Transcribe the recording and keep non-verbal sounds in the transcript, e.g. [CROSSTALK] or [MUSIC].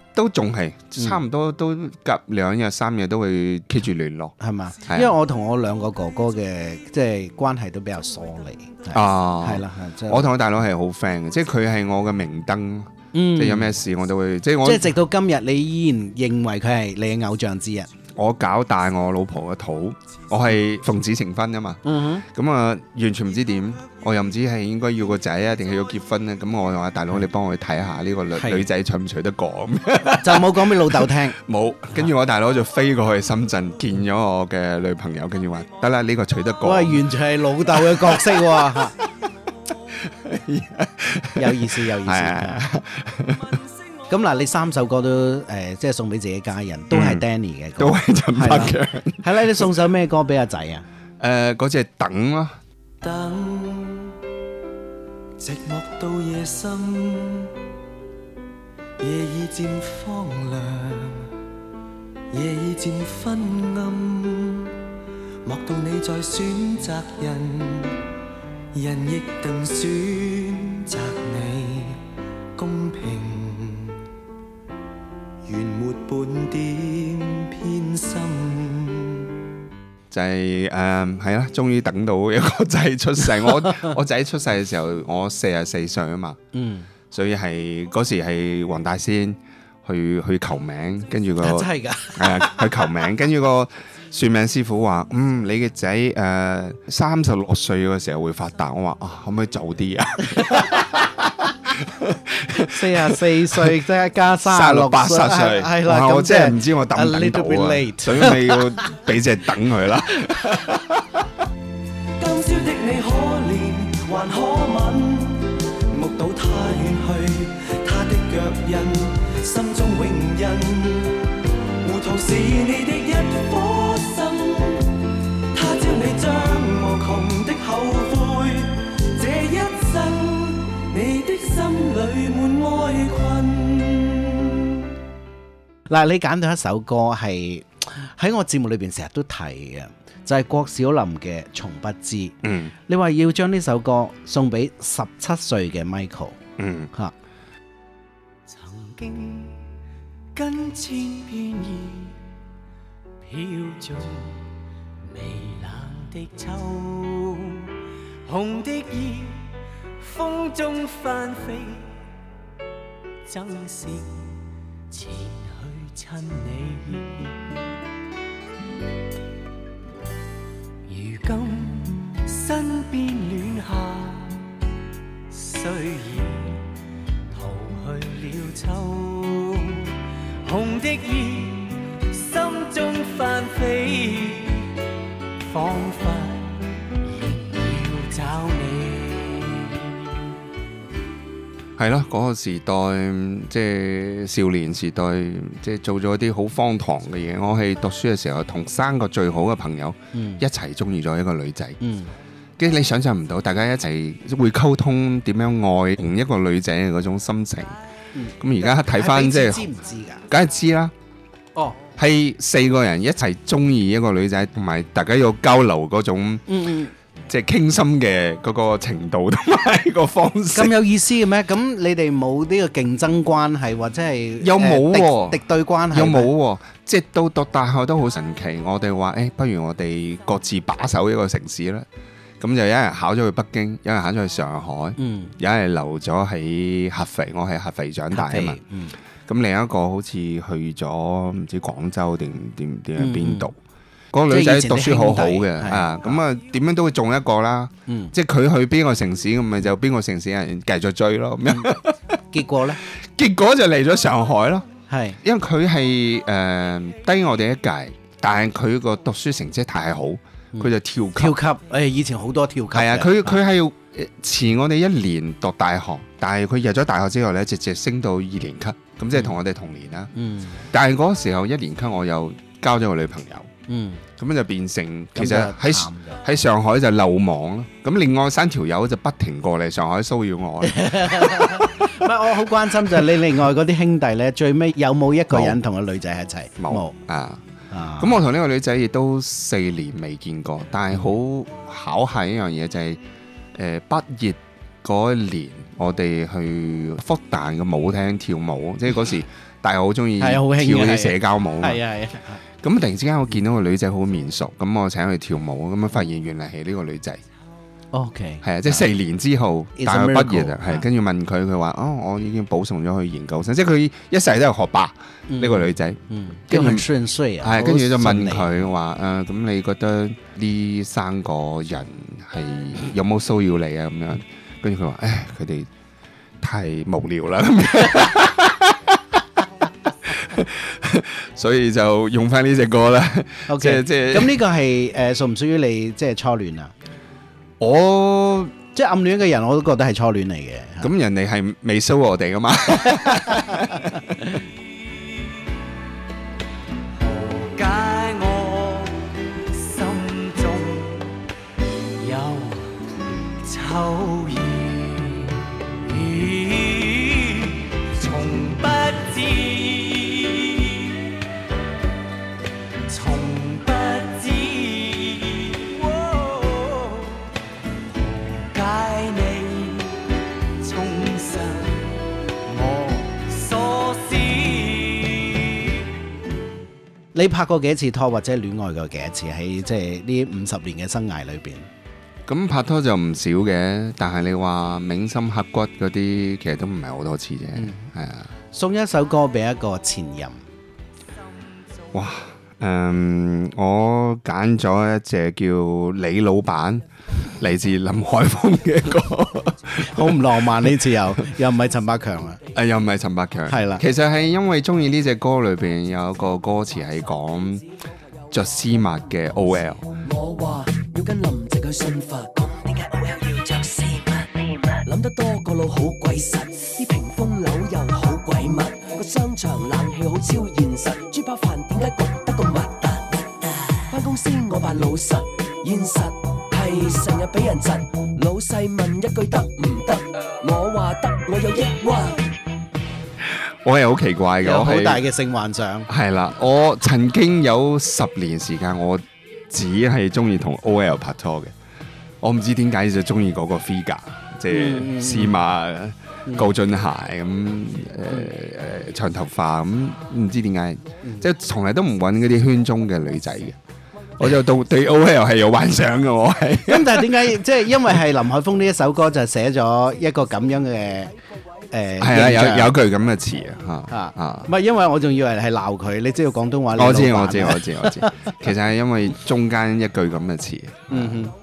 都仲係差唔多都隔兩日三日都會 keep 住聯絡，係嘛？係啊因為我同我兩個哥哥嘅即係關係都比較疏離。係啊，係啦，係即係我同我大佬係好 friend 嘅，即係佢係我嘅明燈，嗯即係有咩事我都會，即係我即係直到今日，你依然認為佢係你嘅偶像之一。我搞大我老婆嘅肚，我係奉子成婚啊嘛，嗯咁啊完全唔知點，我又唔知係應該要個仔啊，定係要結婚咧，咁我話大佬你幫我去睇下呢個係女女仔娶唔娶得過咁。哼，就冇講俾老豆聽。冇，跟住我大佬就飛過去深圳見咗我嘅女朋友，跟住話得啦，呢、個娶得過。我係完全係老豆嘅角色 [LAUGHS] 喎。有意思，有意思。係啊咁嗱，你三首歌都誒，即係送俾自己家人，都係嗯 Danny 嘅歌，都係陳百強係啦。啊係啦，你送首咩歌俾阿仔 [LAUGHS] 啊？誒，嗰只等咯。等，寂寞到夜深，夜已漸荒涼，夜已漸昏暗。莫道你在選擇人，人亦từng選擇你，公平原沒半點偏心。就係誒係啦，終於等到一個仔出世。 [LAUGHS] 我我仔出世嘅時候，我四十四歲啊嘛，嗯，所以係嗰時係黃大仙去去求名，跟住個真係㗎係啊去求 [LAUGHS] 名，跟住個算命師傅話：嗯，你嘅仔誒三十六歲嘅時候會發達。我話啊，可唔可以早啲啊？四十四歲即係加三三十六六八十歲，係係啦，哇咁我即真係係唔知我等 a 唔等 little 到 bit 啊 late，所以咪要俾隻等佢啦。今宵的你可憐還可吻，目睹他遠去，他的腳印，心中永印。糊塗是你的一顆心，他朝你將無窮的後悔。這一生，你的心裏滿哀困。嗱，你揀到一首歌係喺我節目裏邊成日都提嘅，就係、郭小林嘅《從不知》。嗯，你話要將呢首歌送俾十七歲嘅 Michael。嗯，嚇，經跟千變而飄進微冷的秋，紅的葉風中翻飛，珍惜前去親你。如今身邊戀下，雖然逃去了秋，紅的葉。心中翻飛，彷彿仍要找你。 [LAUGHS] 係咯，嗰、個時代嗯即係少年時代，即係做咗啲好荒唐嘅嘢。我係讀書嘅時候，同三個最好嘅朋友、嗯一齊中意咗一個女仔，嗯，跟住你想象唔到，大家一齊會溝通點樣愛同一個女仔嘅嗰種心情。咁而家睇翻即知嗯係唔，知㗎？梗係知啦。哦，係四個人一齊中意一個女仔，同埋大家要交流嗰種嗯嗯。即係傾心嘅嗰個程度同埋個方式。咁有意思嘅咩？咁你哋冇呢個競爭關係，或者係又冇誒喎敵敵對關 [LAUGHS] 係？有冇喎？即係到讀大學都好神奇。我哋話誒，不如我哋各自把守一個城市啦。咁就有人考咗去北京，有人考咗去上海，嗯有人留咗喺合肥。我係合肥長大啊合嘛肥。嗯咁另一個好似去咗唔知廣州定點點嗯喺邊度。嗰個女即係以仔前讀啲書好兄好弟嘅係啊，咁啊點樣都會中一個啦。嗯即係佢去邊個城市，咁咪就邊個城市人繼續追咯。咁樣結果呢？結果就嚟咗上海咯。係因為佢係誒低我哋一屆，但係佢嗯個讀書成績太好，佢就跳級。跳級誒，以前好多跳級嘅。係啊，佢佢係遲我哋一年讀大學，但係佢入咗大學之後呢，直接升到二年級，咁即係同我哋同年啦。嗯但係嗰時候一年級我又交咗個女朋友，嗯，咁就變成咁其就實喺淡喺上海就漏網咯。咁另外三條友就不停過嚟上海騷 [LAUGHS] 擾我啦。唔係我好關心就係你另外嗰啲兄弟咧，最尾有冇一個人同個女仔喺一齊？冇啊。啊咁我同呢個女仔亦都四年未見過，但係好巧係一樣嘢就係、誒、畢業嗰一年，我哋去復旦嘅舞廳跳舞，即係嗰時大家好中意跳係啊好興嘅啲社交舞嘛係啊係啊，咁突然之間我見到個女仔好面熟，咁我請佢跳舞，咁樣啊發現原來係呢個女仔。哦 OK，係啊，即係四年之後 It's a 大學畢業啊， miracle 係跟住問佢，佢話：哦，我已經保送咗去研究生，即係佢一世都係學霸嗯呢個女仔。嗯跟住都很順遂啊係跟住就好順問利佢話：誒，咁你覺得呢三個人係有冇騷擾你啊？咁樣，跟住佢話：唉，佢哋太無聊啦。咁樣所以就用翻呢只歌啦。即 OK，係即係咁呢個係誒屬唔屬於你即係初戀啊？我即係暗戀嘅人，我都覺得係初戀嚟嘅。哦咁人哋係未騷我哋噶嘛？解我心中有秋意，從不知，從不知，哦解你衷心我所思。你拍過幾多次拖，或者戀愛過幾多次？喺即係呢五十年嘅生涯裏邊，咁拍拖就唔少嘅，但係你話銘心刻骨嗰啲，其實都唔係好多次啫，係、啊，送一首歌俾一個前任，哇，嗯，我揀咗一隻叫李老 [LAUGHS] 闆，嚟自林海峰嘅歌，好唔浪漫呢次 [LAUGHS] 又又唔係陳百強啊，誒又唔係陳百強，係啦其實係因為中意呢只歌裏邊有一個歌詞係講着絲襪嘅 OL，我話要跟林夕去信佛，咁點解 O L 要着絲襪？諗得多個腦好鬼實，啲屏風樓又好鬼密，個商場冷氣好超現實，豬扒飯點解焗得咁核突？翻公司我扮老實，現實係成日俾人窒，老細問一句得唔得？我話得，我有抑鬱。我係好奇怪嘅，有我好係大嘅性幻想。係啦，我曾經有十年時間，我只係中意同 OL 拍拖嘅。我唔知點解就中意嗰個 figure，即嗯係司馬嗯高進鞋咁，誒誒長頭髮咁，唔知點解，嗯即係從嚟都唔揾嗰啲圈中嘅女仔嘅。我就 [LAUGHS] 對對 OL 係有幻想嘅，我係。咁但係點 [LAUGHS] 解即係因為係林海峰呢一首歌就寫咗一個咁樣嘅誒，係啊 [LAUGHS] 啦，有形象有句咁嘅詞啊，嚇啊啊唔係因為我仲以為係鬧佢，你知道廣東話你我知老闆啊我知我知我知，其實係因為中間一句咁嘅詞。嗯哼。